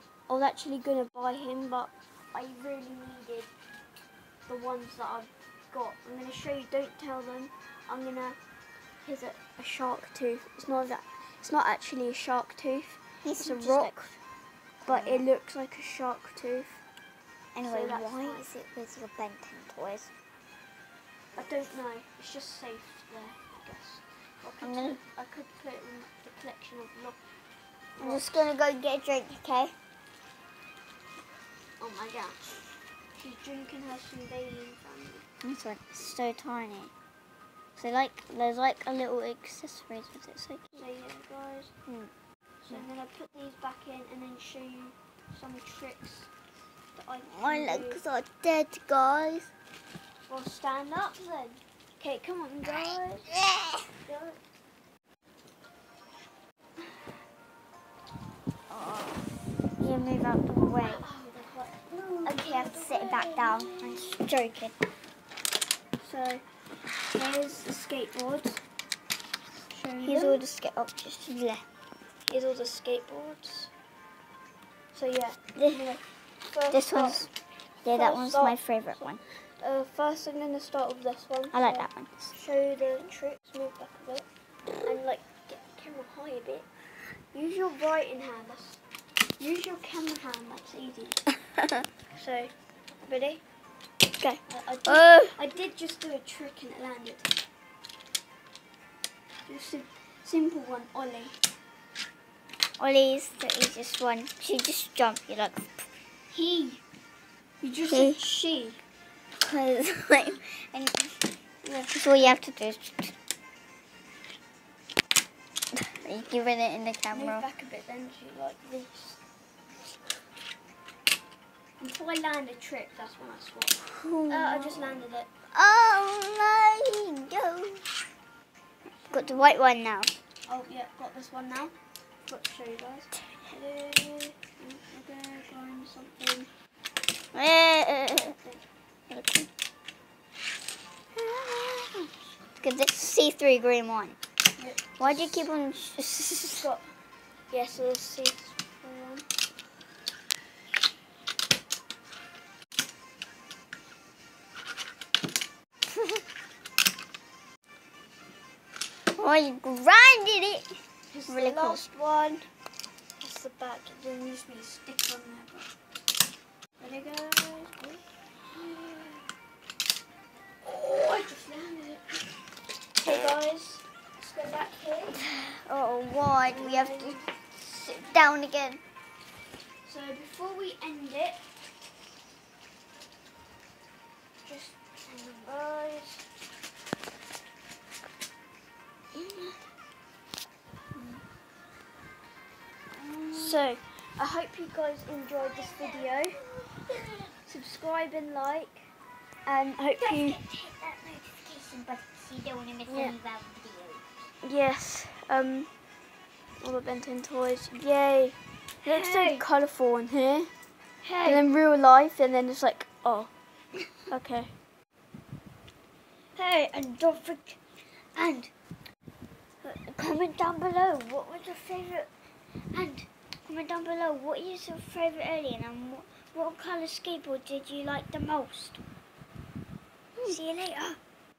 I was actually going to buy him, but I really needed the ones that I've got. I'm going to show you, don't tell them. I'm going to, here's a, a shark tooth. It's not that, it's not actually a shark tooth. He's It's a rock, like- but it hmm. looks like a shark tooth. Anyway, So why fine. is it with your Ben 10 toys? I don't know. It's just safe there, I guess. I could, I'm gonna- I could put it in the collection of log. I'm just gonna go get a drink, okay? Oh my gosh. She's drinking her Sylvanian family. Um, this one is so tiny. So like, there's like a little accessories with it. So So yeah, guys. Hmm. So I'm gonna put these back in and then show you some tricks that I my can do. legs are dead, guys. Well, stand up then. Okay, come on, guys. Go. Oh, you move out the way. Okay, I have to sit back down. I'm joking. So here's the skateboards. Show Here's them. all the skate. Oh, just to the left. Here's all the skateboards. So yeah, This, first this start- one's. Yeah, that one's start- my favourite one. Uh, first, I'm gonna start with this one. I like So, that one. Show you the tricks. Move back a bit, and like get the camera high a bit. Use your writing hand. That's, use your camera hand. That's easy. So, ready? Okay. I, I, did, Oh, I did just do a trick and it landed. Just a simple one, Ollie. Ollie's the easiest one. She just jumped. You're like, He. You just He. said she. because like, and that's all you have to do. Is Are you giving it in the camera. Move back a bit then, so like this. Before I land a trick, that's when I swap. Oh, hmm. uh, I just landed it. Oh, my Go. Got the white one now. Oh, yeah, got this one now. Got to show you guys. Okay, find something. okay. Because it's C3 green one. Yep. Why do you keep on... yes, yeah, so it's C3. Oh, you grinded it. Here's Really the cool. last one. That's the back. There needs to be a sticker on there. Ready, guys? Oh, I just landed it. Okay, guys. Let's go back here. Oh, why do we have to sit down again? So before we end it, just guys. I hope you guys enjoyed this video. Subscribe and like, and I hope you. that notification button so you don't want to miss Yeah. any of our videos. Yes. Um. All the Ben 10 toys. Yay! It looks so colourful in here. Hey. And then real life, and then it's like, oh, okay. hey, and don't forget, and uh, comment down below what was your favourite, and comment down below what is your favourite alien and what, what colour skateboard did you like the most. Hmm. See you later.